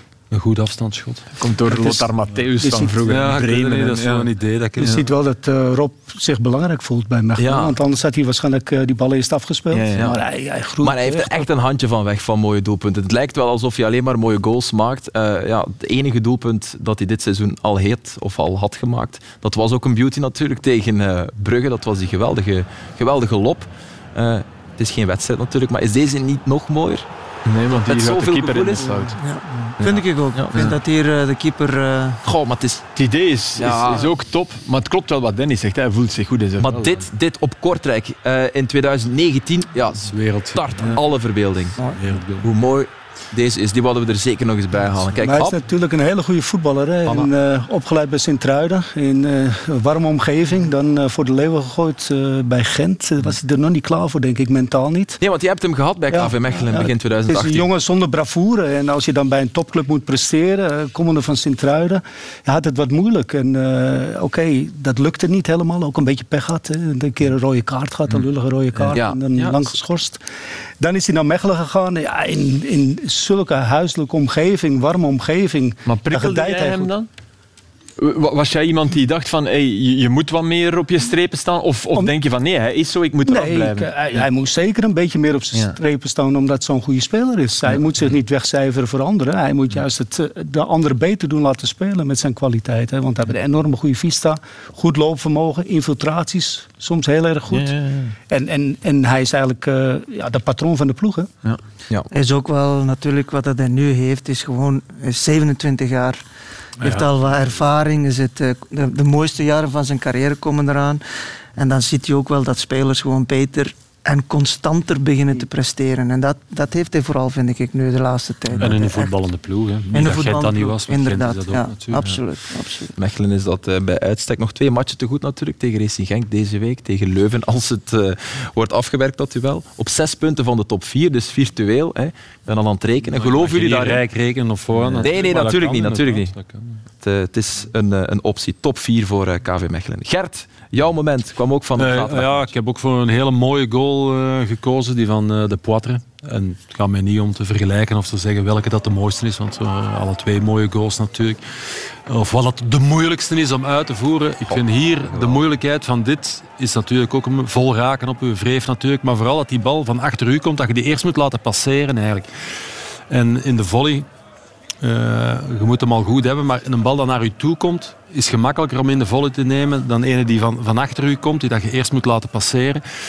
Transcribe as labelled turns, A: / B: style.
A: een goed afstandsschot.
B: Komt door Lothar Matthäus van vroeger.
A: Ja,
B: Bremen
A: dat is
B: ja.
A: zo'n idee. Dat ik,
C: Je ziet wel dat eh, Rob zich belangrijk voelt bij Mechelen.
D: Ja.
C: Want anders had hij waarschijnlijk eh, die bal eerst afgespeeld.
B: Ja, ja.
C: Maar hij, hij groeit
D: Maar hij heeft er echt een handje van weg van mooie doelpunten. Het lijkt wel alsof hij alleen maar mooie goals maakt. Eh, ja, het enige doelpunt dat hij dit seizoen al heeft of al had gemaakt, dat was ook een beauty natuurlijk tegen eh, Brugge. Dat was die geweldige, geweldige lop. Eh, het is geen wedstrijd natuurlijk, maar is deze niet nog mooier?
B: Nee, want
D: Met
B: die gaat de keeper in de fout.
E: Ja. Vind ik ook.
D: Ja.
E: Ik vind dat hier eh, de keeper... eh,
D: Goh, maar het is...
B: Het idee is,
D: Ja.
B: is, is ook top, maar het klopt wel wat Dennis zegt. Hij voelt zich goed in zijn
D: Maar dit, dit op Kortrijk eh, in 2019, ja, start alle verbeelding. Hoe mooi Deze is, die wilden we er zeker nog eens bij halen. Kijk,
C: hij is natuurlijk een hele goede voetballer. Hè? En, eh, opgeleid bij Sint-Truiden in eh, een warme omgeving. Dan eh, voor de Leeuwen gegooid bij Gent. Was hij er nog niet klaar voor, denk ik, mentaal niet.
D: nee, want je hebt hem gehad bij. KV Mechelen
C: Ja,
D: begin
C: Het is
D: 2018.
C: een jongen zonder bravoure. En als je dan bij een topclub moet presteren, komende van Sint-Truiden, ja, had het wat moeilijk. En oké, dat lukte niet helemaal. Ook een beetje pech gehad. Hè. Een keer een rode kaart gehad, een lullige rode kaart.
D: Mm. Ja.
C: En dan
D: Ja.
C: lang geschorst. Dan is hij naar Mechelen gegaan. Ja, in, in zulke huiselijke omgeving, warme omgeving.
B: Maar prikkelde jij hem dan? Wa- Was jij iemand die dacht van hey, je, je moet wat meer op je strepen staan? Of, of
C: Om-
B: denk je van nee, hij is zo, ik moet eraf
C: Nee,
B: blijven?
C: eh, hij, hij moest zeker een beetje meer op zijn
B: Ja.
C: strepen staan omdat het zo'n goede speler is. Hij moet zich niet wegcijferen voor anderen. Hij moet juist het, eh, de anderen beter doen laten spelen met zijn kwaliteit. Hè. Want hij heeft een enorme goede vista, goed loopvermogen, infiltraties, soms heel erg goed.
B: Ja, ja, ja.
C: En, en, en hij is eigenlijk eh, ja, de patroon van de ploeg. Hè.
D: Ja.
E: Hij is ook wel natuurlijk wat dat hij nu heeft, is gewoon hij is 27 jaar. Hij heeft al wat ervaring. Hij eh, de, de mooiste jaren van zijn carrière komen eraan. En dan ziet je ook wel dat spelers gewoon beter en constanter beginnen te presteren. En dat, dat heeft hij vooral, vind ik, nu de laatste tijd.
A: En in een
E: echt-
A: voetballende ploeg. Hè. Niet
E: In
A: dat
E: de
A: Gent dat niet was,
E: inderdaad.
A: dat ook
E: Ja, absoluut, absoluut.
D: Mechelen is dat eh, bij uitstek nog twee matchen te goed natuurlijk. Tegen Racing Genk deze week, tegen Leuven als het eh, wordt afgewerkt dat duel. Op zes punten van de top vier, dus virtueel. Hè. Ik ben al aan het rekenen. Geloven jullie
A: daar rijk rekenen of voorhand?
D: Nee, nee, natuurlijk
A: kan,
D: niet, natuurlijk
A: kan.
D: Het, eh, het is een, een optie. Top 4 voor KV Mechelen. Gert, jouw moment kwam ook van de zaterdag.
A: ja, ik heb ook voor een hele mooie goal eh, gekozen, die van eh, de Poitre. En het gaat mij niet om te vergelijken of te zeggen welke dat de mooiste is, want eh, alle twee mooie goals natuurlijk. Of wat het de moeilijkste is om uit te voeren. Ik vind hier de moeilijkheid van dit is natuurlijk ook een vol raken op uw vreef natuurlijk, maar vooral dat die bal van achter u komt, dat je die eerst moet laten passeren eigenlijk. En in de volley eh, je moet hem al goed hebben, maar een bal dat naar u toe komt, is gemakkelijker om in de volley te nemen dan ene die van, van achter u komt, die dat je eerst moet laten passeren.